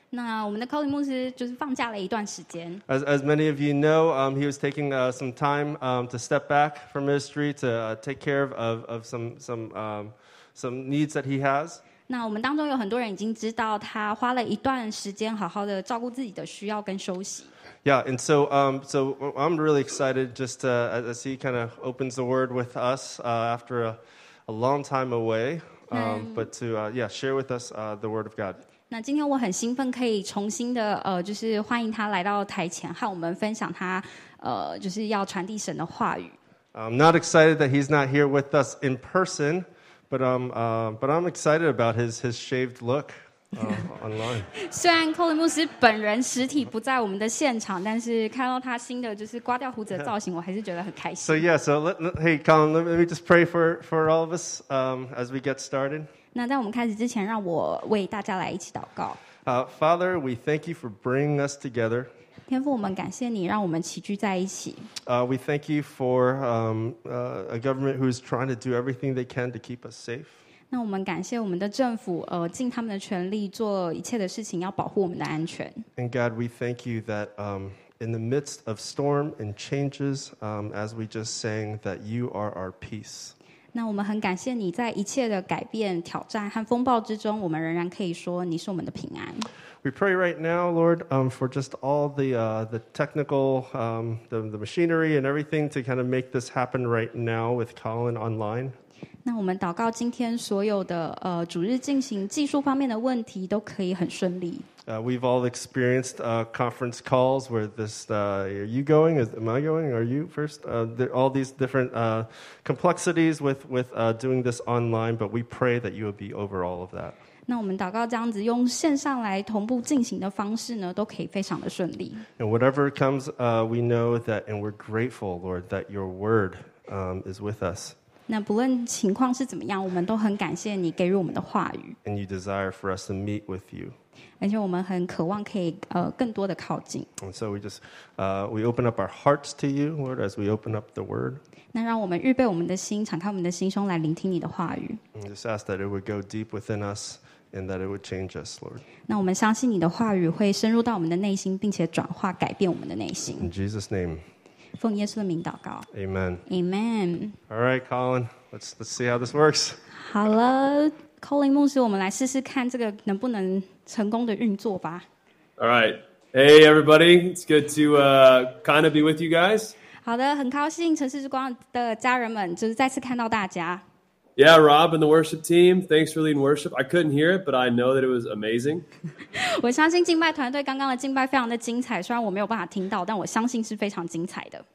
as many of you know, um, he was taking uh, some time um, to step back from ministry to uh, take care of, of, some, some, um, some needs that he has. 那我们当中有很多人已经知道，他花了一段时间好好的照顾自己的需要跟休息。Yeah, and so um, so I'm really excited just to, as he kind of opens the word with us uh, after a, a long time away. Um, mm. but to uh, yeah share with us uh, the word of God. 那今天我很兴奋，可以重新的呃，就是欢迎他来到台前，和我们分享他呃，就是要传递神的话语。I'm not excited that he's not here with us in person, but um, uh, but I'm excited about his his shaved look. So Colin 牧师本人实体不在我们的现场，但是看到他新的就是刮掉胡子的造型，我还是觉得很开心。So yeah, so let, let hey Colin, let me just pray for for all of us um, as we get started. 那在我们开始之前，让我为大家来一起祷告。Uh, Father, we thank you for bringing us together. 天父，我们感谢你，让我们齐聚在一起。Uh, we thank you for um, uh, a government who is trying to do everything they can to keep us safe. 那我们感谢我们的政府，呃，尽他们的全力做一切的事情，要保护我们的安全。And God, we thank you that um, in the midst of storm and changes, um, as we just sang, that you are our peace. 那我们很感谢你在一切的改变、挑战和风暴之中，我们仍然可以说你是我们的平安。We pray right now, Lord, um, for just all the uh, the technical, um, the, the machinery and everything to kind of make this happen right now with Colin online we've all experienced uh, conference calls where this, uh, are you going? Is, am I going? Are you first? Uh, there, all these different complexities with, doing this online, but we pray that you will be over all of that. 那我们祷告这样子用线上来同步进行的方式呢，都可以非常的顺利。And whatever comes, we know that, and we're grateful, Lord, that your word um, is with us. 那不论情况是怎么样，我们都很感谢你给予我们的话语，and you desire for us to meet with you. 而且我们很渴望可以呃更多的靠近。And so we just, uh, we open up our hearts to you, Lord, as we open up the word. 那让我们预备我们的心，敞开我们的心胸来聆听你的话语。And just ask that it would go deep within us and that it would change us, Lord. 那我们相信你的话语会深入到我们的内心，并且转化改变我们的内心。In Jesus' name, 奉耶稣的名祷告。Amen. Amen. All right, Colin, let's let's see how this works. 好了，Colin 牧师，我们来试试看这个能不能成功的运作吧。All right. Hey, everybody. It's good to uh, kind of be with you guys. 好的，很高兴城市之光的家人们，就是再次看到大家。yeah, Rob and the worship team, thanks for leading worship. I couldn't hear it, but I know that it was amazing. 我相信敬拜团队刚刚的敬拜非常的精彩，虽然我没有办法听到，但我相信是非常精彩的。